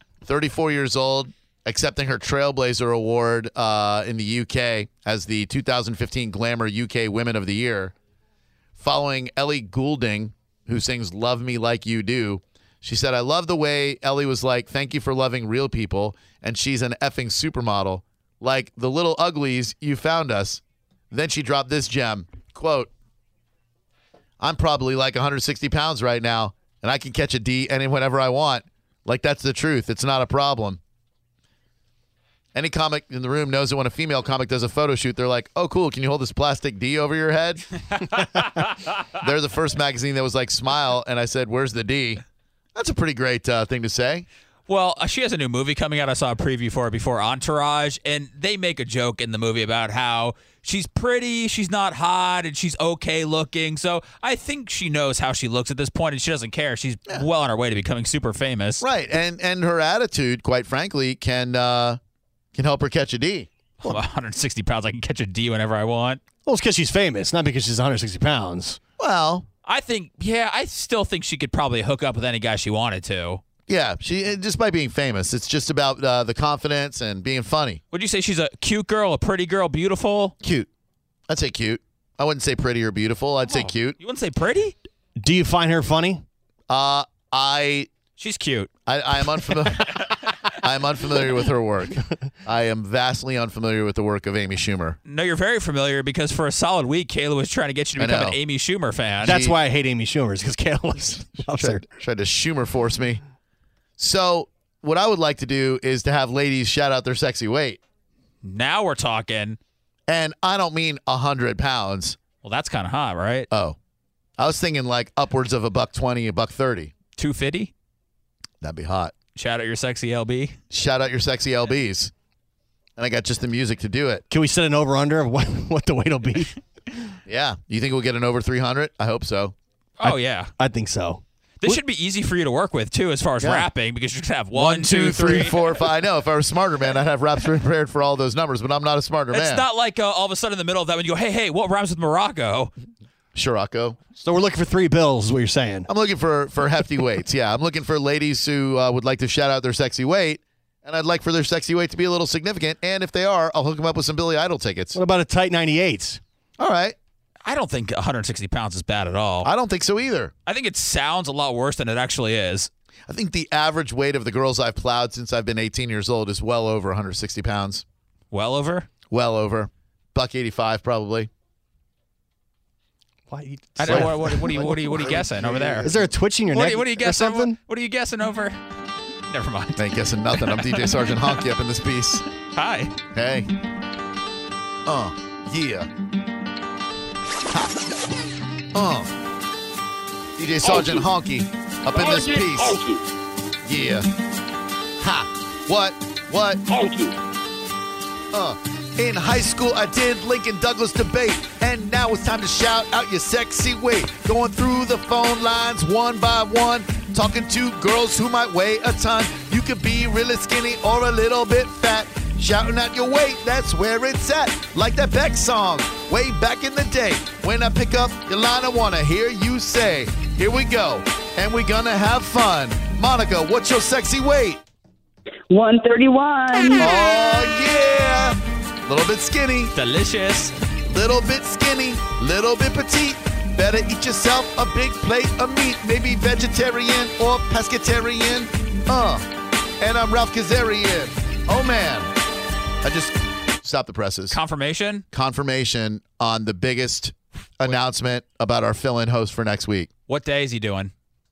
34 years old, accepting her Trailblazer Award uh, in the UK as the 2015 Glamour UK Women of the Year. Following Ellie Goulding, who sings Love Me Like You Do, she said, I love the way Ellie was like, Thank you for loving real people. And she's an effing supermodel. Like the little uglies, you found us. Then she dropped this gem quote, I'm probably like 160 pounds right now, and I can catch a D any whenever I want. Like that's the truth. It's not a problem. Any comic in the room knows that when a female comic does a photo shoot, they're like, "Oh, cool! Can you hold this plastic D over your head?" they're the first magazine that was like, "Smile," and I said, "Where's the D?" That's a pretty great uh, thing to say. Well, uh, she has a new movie coming out. I saw a preview for it before Entourage, and they make a joke in the movie about how she's pretty, she's not hot, and she's okay looking. So I think she knows how she looks at this point, and she doesn't care. She's well on her way to becoming super famous. Right, and and her attitude, quite frankly, can uh, can help her catch a D. I'm 160 pounds. I can catch a D whenever I want. Well, it's because she's famous, not because she's 160 pounds. Well, I think, yeah, I still think she could probably hook up with any guy she wanted to. yeah, she uh, just by being famous, it's just about uh, the confidence and being funny, Would you say she's a cute girl, a pretty girl, beautiful? cute. I'd say cute. I wouldn't say pretty or beautiful. I'd say cute. You wouldn't say pretty? Do you find her funny? Uh, I She's cute. I, I am unfamiliar. I am unfamiliar with her work. I am vastly unfamiliar with the work of Amy Schumer. No, you're very familiar because for a solid week, Kayla was trying to get you to I become know. an Amy Schumer fan. That's why I hate Amy Schumer, because Kale was absurd. Tried, tried to Schumer force me. So what I would like to do is to have ladies shout out their sexy weight, now we're talking. and I don't mean hundred pounds. Well, that's kind of hot, right? Oh, I was thinking like upwards of a buck twenty, a buck thirty. 250. That'd be hot. Shout out your sexy LB. Shout out your sexy lbs, and I got just the music to do it. Can we set an over under of what, what the weight will be? Yeah, you think we'll get an over three hundred? I hope so. Oh yeah, I think so. this should be easy for you to work with too, as far as Yeah. rapping, because you just have one, two, three. four, five. No, if I were a smarter man, I'd have raps prepared for all those numbers, but I'm not a smarter It's man. not like uh, all of a sudden in the middle of that when you go, hey, hey, what rhymes with Morocco? Scirocco. So we're looking for three bills, is what you're saying. I'm looking for for hefty weights. Yeah, I'm looking for ladies who uh, would like to shout out their sexy weight, and I'd like for their sexy weight to be a little significant. And if they are, I'll hook them up with some Billy Idol tickets. What about a tight 98? All right, I don't think 160 pounds is bad at all. I, I don't think so either. think it sounds a lot worse than it actually is. I think the average weight of the girls I've plowed since I've been 18 years old is well over 160 pounds. Well over. Well over, buck 85 probably. Why? I don't know what, what, what, are you, what, are you, what are you guessing over there? Is there a twitch in your What, are neck you- what are you or guessing? something? What are you guessing over? Never mind. Ain't guessing nothing. I'm DJ Sergeant Honky up in this piece. Hi. Hey. Uh, yeah. Ha. Uh. DJ Sergeant Honky up in this piece. Yeah. Ha. What? What? Uh, in high school, I did Lincoln Douglas debate, and now it's time to shout out your sexy weight. Going through the phone lines one by one, talking to girls who might weigh a ton. You could be really skinny or a little bit fat. Shouting out your weight, that's where it's at. Like that Beck song, way back in the day. When I pick up your line, I wanna hear you say, Here we go, and we're gonna have fun. Monica, what's your sexy weight? 131. Oh, yeah. Little bit skinny. Delicious. Little bit skinny, little bit petite. Better eat yourself a big plate of meat, maybe vegetarian or pescatarian. Uh, and I'm Ralph Kazarian. Oh man, I just stop the presses. Confirmation? Confirmation on the biggest announcement about our fill-in host for next week. What day is he doing?